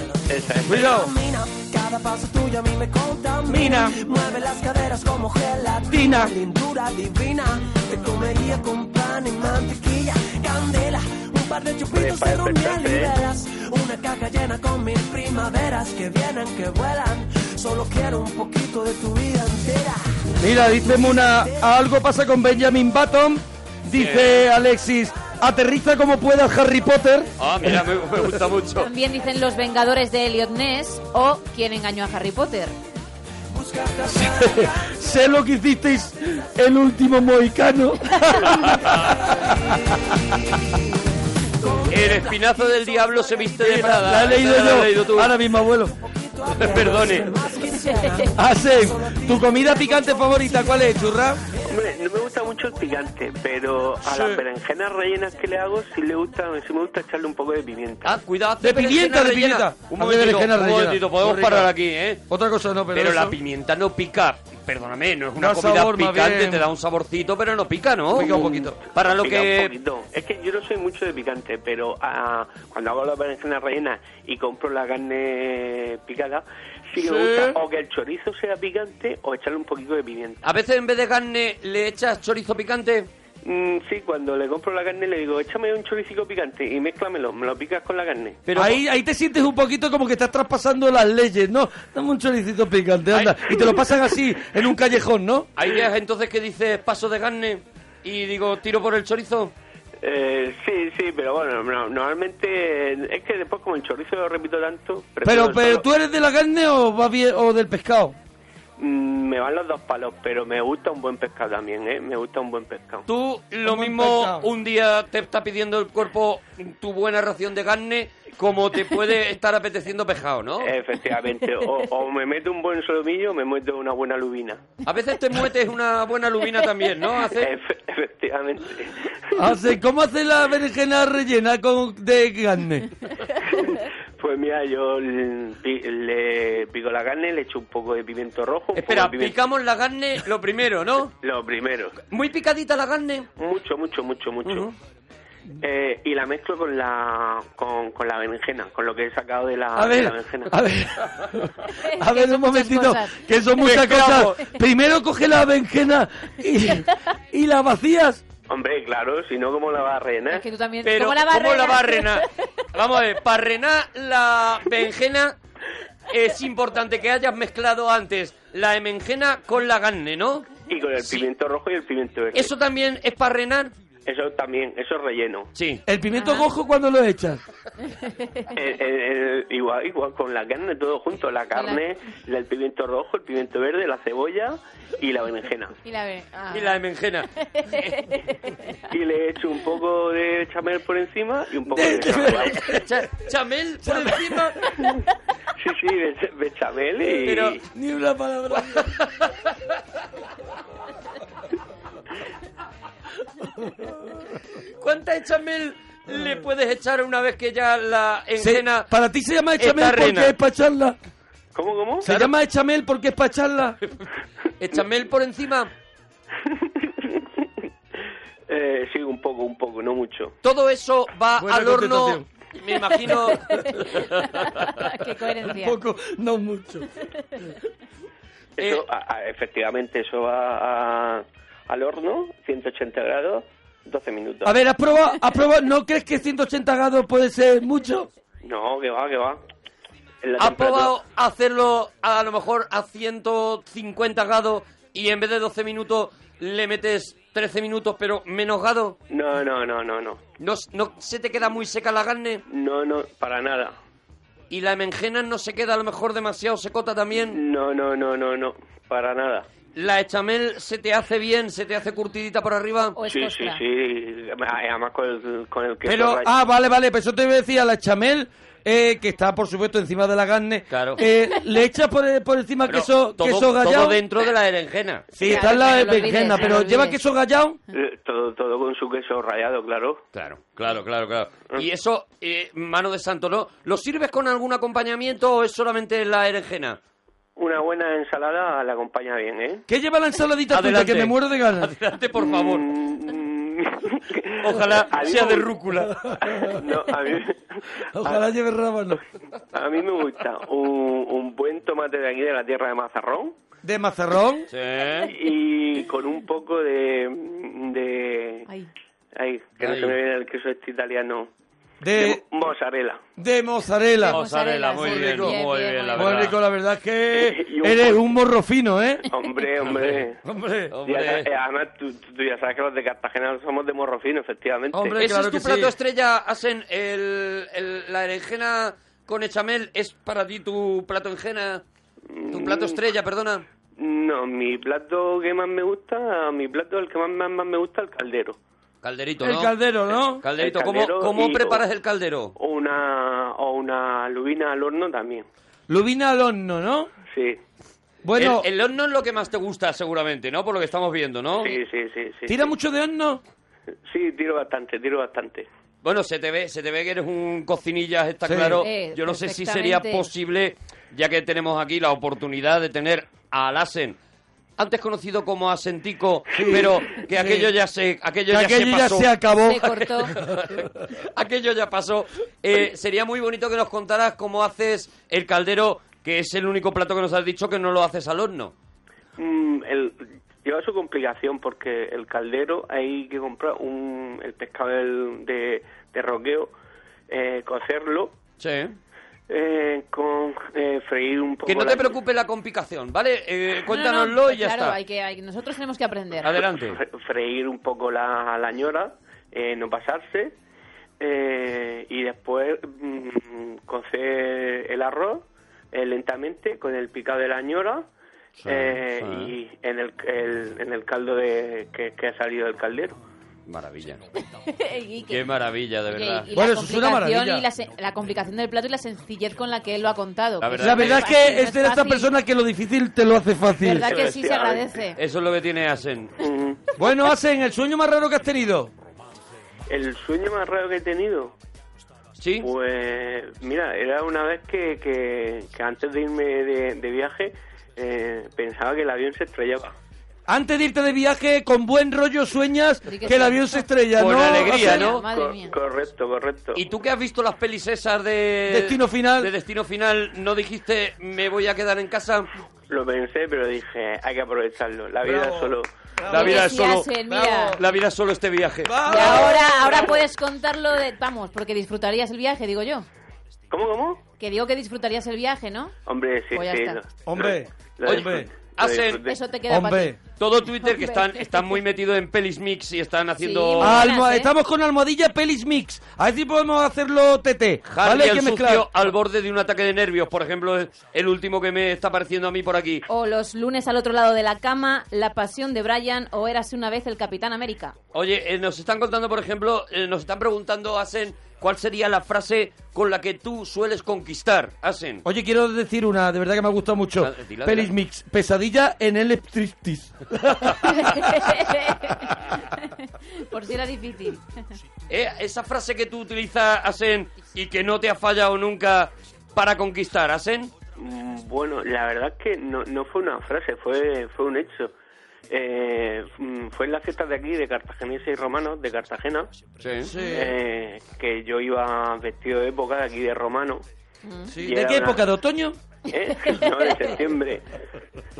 Esa, esa. Cuidado. Mina, Cada paso tuyo a mí me contamina. Mina. Mueve las caderas como Tina. gelatina. Lindura divina. Te comería con pan y mantequilla. Candela. Un par de chupitos para de ron miel despertarte, ¿eh? liberas. Una caja llena con mil primaveras que vienen, que vuelan. Solo quiero un poquito de tu vida entera. Mira, dice Muna, algo pasa con Benjamin Button. Dice Alexis, aterriza como puedas Harry Potter. Ah, mira, me, me gusta mucho. También dicen los Vengadores de Elliot Ness o quién engañó a Harry Potter. Sé lo que hicisteis el último mohicano. El espinazo del diablo se viste de Prada. la he leído Esa la yo. Ah, has leído tú. Ahora mismo, abuelo. Perdone. Hacen, tu comida picante favorita, ¿cuál es, churra? Hombre, no me gusta mucho el picante, pero a las berenjenas rellenas que le hago sí, le gusta, sí me gusta echarle un poco de pimienta. Ah, cuidado. De pimienta, de rellena. pimienta. Un Hace momentito, berenjena un rellena. momentito. Podemos Muy rica. parar aquí, ¿eh? Otra cosa no, pero, Pero la eso- pimienta no pica. Perdóname, no es una Da comida sabor, más picante, bien. te da un saborcito, pero no pica, ¿no? Pica un poquito. Para lo Pica un que... poquito. Es que yo no soy mucho de picante, pero ah, cuando hago las berenjenas rellenas y compro la carne picada, sí que me Sí. gusta o que el chorizo sea picante o echarle un poquito de pimienta. A veces en vez de carne le echas chorizo picante. Mm, sí, cuando le compro la carne le digo, échame un choricico picante y mézclamelo, me lo picas con la carne. Pero ahí, ahí te sientes un poquito como que estás traspasando las leyes, ¿no? Dame un choricito picante, anda. Y te lo pasan así, en un callejón, ¿no? Hay días entonces que dices paso de carne y digo tiro por el chorizo. Eh, sí, sí, pero bueno, no- normalmente eh, es que después como el chorizo lo repito tanto... prefiero Pero, pero solo- tú eres de la carne o, vas bien, o del pescado? Mm, me van los dos palos, pero me gusta un buen pescado también, ¿eh? Me gusta un buen pescado. Tú lo Como un mismo pescado. un día te está pidiendo el cuerpo tu buena ración de carne como te puede estar apeteciendo pescado, ¿no? Efectivamente, o, o me meto un buen solomillo o me meto una buena lubina. A veces te muetes una buena lubina también, ¿no? Hace- Efe- efectivamente. Hace- ¿Cómo hace la berenjena rellena con, de carne? Pues mira, yo l- pi- le pico la carne, le echo un poco de pimiento rojo. un Espera, poco de pimiento- picamos la carne lo primero, ¿no? Lo primero. Muy picadita la carne. Mucho, mucho, mucho, mucho. Ujú. Eh, y la mezclo con la con, con la berenjena, con lo que he sacado de la, A de ver, la berenjena. a ver, a Que ver un son muchas momentito, cosas. que son muchas Mezclamos. cosas. Primero coge la berenjena y, y la vacías. Hombre, claro, si no, ¿cómo la vas a rellenar? Es que tú también. Pero, ¿Cómo la barrena? va a renar? Vamos a ver, para renar la berenjena es importante que hayas mezclado antes la berenjena con la carne, ¿no? Y con el pimiento rojo y el pimiento verde. ¿Eso también es para renar? Eso también, eso es relleno. Sí. El pimiento cojo cuando lo echas. El- el- el- Eh, igual, igual, con la carne, todo junto. La Con la- carne, la- el pimiento rojo, el pimiento verde, la cebolla y la berenjena. Y la ve. ah. Y la berenjena. Y le echo un poco de chamel por encima y un poco De- de... bechamel. Cha- chamel por encima. Sí, sí, de, de chamel y... Pero- Ni una palabra. ¿Cuánta chamel le puedes echar una vez que ya la Se- berenjena... para ti se llama echamel Está porque rena. es para echarla. ¿Cómo, cómo? Se llama echamel porque es para echarla. chamel por encima? Eh, sí, un poco, un poco, no mucho. Todo eso va Buena al horno, contestación. me imagino... Ah, Qué coherencia. Poco, no mucho. Eso, Eh. a- a- efectivamente, eso va a- al horno, 180 grados, 12 minutos. A ver, has probado, has probado, ¿no crees que 180 grados puede ser mucho? No, que va, que va. En la ¿Has temperatura- probado hacerlo a lo mejor a 150 grados y en vez de 12 minutos le metes 13 minutos pero menos grados? No, no, no, no, no. ¿No, no se te queda muy seca la carne? No, no, para nada. ¿Y la menjena no se queda a lo mejor demasiado secota también? No, no, no, no, no, para nada. ¿La echamel se te hace bien? ¿Se te hace curtidita por arriba? O es Sí, sí, costra. sí. Además con el, con el queso Pero, rallado. ah, vale, vale, pues eso te decía la chamel, eh, que está por supuesto encima de la carne. Claro. Eh, le echas por, por encima Bueno, queso, todo, queso todo gallado. dentro de la berenjena. Sí, Claro, está en la que no lo berenjena, olvides, no pero lo lleva olvides. queso gallado. Eh, Todo, todo con su queso rallado, claro. Claro, claro, claro, claro. Ah. Y eso, eh, mano de santo, ¿no? ¿Lo sirves con algún acompañamiento o es solamente la berenjena? Una buena ensalada la acompaña bien, ¿eh? ¿Qué lleva la ensaladita tuya? Adelante. Que me muero de ganas. Adelante, por favor. Mm, mm. Ojalá A mí sea me de gu- rúcula. No, a mí, Ojalá lleve rábano. a, a mí me gusta un, un buen tomate de aquí de la tierra de Mazarrón De mazarrón. Sí. y con un poco de... de Ay. ay, que no Ay. se me viene el queso este italiano. De, Mo- mozzarella. de mozzarella. Vamos. Mozzarella, muy sí, bien, bien, bien, muy bien, bien, la muy Muy verdad. rico, la verdad es que Y un- eres un morro fino, ¿eh? Hombre, hombre. Hombre. Ya sabes- eh, Hombre, además, tú, tú- tú ya sabes que los de Cartagena somos de morro fino, efectivamente. Hombre, ¿ese claro es tu que sí. plato estrella, Asen? El, el- la berenjena con echamel es para ti tu plato enjena, Mm. tu plato estrella, perdona. No, mi plato que más me gusta, mi plato el que más, más, más me gusta, el caldero. Calderito, ¿no? El caldero, ¿no? Calderito, El ¿cómo, caldero cómo y- preparas el caldero? O una, o una lubina al horno también. Lubina al horno, ¿no? Sí, Bueno, el, el horno es lo que más te gusta, seguramente, ¿no? Por lo que estamos viendo, ¿no? sí, sí, sí. sí ¿tira sí. mucho de horno? Sí, tiro bastante, tiro bastante. Bueno, se te ve, se te ve que eres un cocinillas, está Sí. claro. Eh, Yo no sé si sería perfectamente. posible, ya que tenemos aquí la oportunidad de tener a Alasen, antes conocido como Asentico, pero que aquello ya se, aquello ya Que aquello se ya pasó. se acabó. Se cortó. aquello ya pasó. Eh, sería muy bonito que nos contaras cómo haces el caldero, que es el único plato que nos has dicho que no lo haces al horno. Mm, el, lleva su complicación porque el caldero hay que comprar un, el pescado del- de, de roqueo, eh, cocerlo, Sí. eh, con eh, freír un poco. Que no la- te preocupe la complicación, ¿vale? Eh, cuéntanoslo No, no, no, y ya claro, está. Hay que, hay- nosotros tenemos que aprender. Adelante. fre- freír un poco la, la ñora, eh, no pasarse, eh, y después mm, cocer el arroz eh, lentamente con el picado de la ñora eh, y en el, el- en el caldo de, que, que ha salido del caldero. Maravilla. Y que- Qué maravilla, de Oye, verdad. y Bueno, la eso es una complicación maravilla. Y la, se- la complicación del plato y la sencillez con la que él lo ha contado. La Pues La verdad es fácil, que no es de estas fácil. personas que lo difícil te lo hace fácil. verdad que sí se agradece. Eso es lo que tiene Asen. Mm, Bueno, hacen el sueño más raro que has tenido. el sueño más raro que he tenido. Sí. Pues mira, era una vez que, que- que antes de irme de, de viaje eh, pensaba que el avión se estrellaba. Antes de irte de viaje, con buen rollo sueñas Di que que el sí. avión se estrella, Con ¿no? alegría, ¿no? Madre Co- mía. correcto, correcto. ¿Y tú que has visto las pelis esas de... Destino Final. De Destino Final, ¿no dijiste me voy a quedar en casa? Lo pensé, pero dije, hay que aprovecharlo. La vida Bravo. es solo. La vida es Eres solo... Yasen, mira. La vida es solo este viaje. Y ahora, ahora puedes contarlo de... Vamos, porque disfrutarías el viaje, digo yo. ¿Cómo, cómo? Que digo que disfrutarías el viaje, ¿no? Hombre, sí, Pues ya sí. está. lo- Hombre, lo hombre, disfruté, lo hacen- disfruté. Eso te queda para ti. hombre. Todo Twitter que están, están muy metidos en pelis mix y están haciendo... muy- Almo- buenas, ¿eh? Estamos con almohadilla Pelis Mix. A ver si podemos hacerlo TT. Harry ¿Vale? Hay el que sucio mezclar. al borde de un ataque de nervios, por ejemplo, es el último que me está apareciendo a mí por aquí. O los lunes al otro lado de la cama, La pasión de Brian o Érase una vez el Capitán América. Oye, eh, nos están contando, por ejemplo, eh, nos están preguntando, Asen, ¿cuál sería la frase con la que tú sueles conquistar, Asen? Oye, quiero decir una, de verdad que me ha gustado mucho. Dila, dila. Pelis Mix, pesadilla en el striptease. Por si era difícil. Eh, Esa frase que tú utilizas, Asen, y que no te ha fallado nunca para conquistar, Asen. Mm, Bueno, la verdad es que no, no fue una frase, fue, fue un hecho. Eh, mm, fue en las fiestas de aquí, de cartageneses y romanos, de Cartagena, Sí. eh, que yo iba vestido de época de aquí de romano. Sí, Y ¿De era qué una- época? ¿De otoño? ¿eh? No, de septiembre.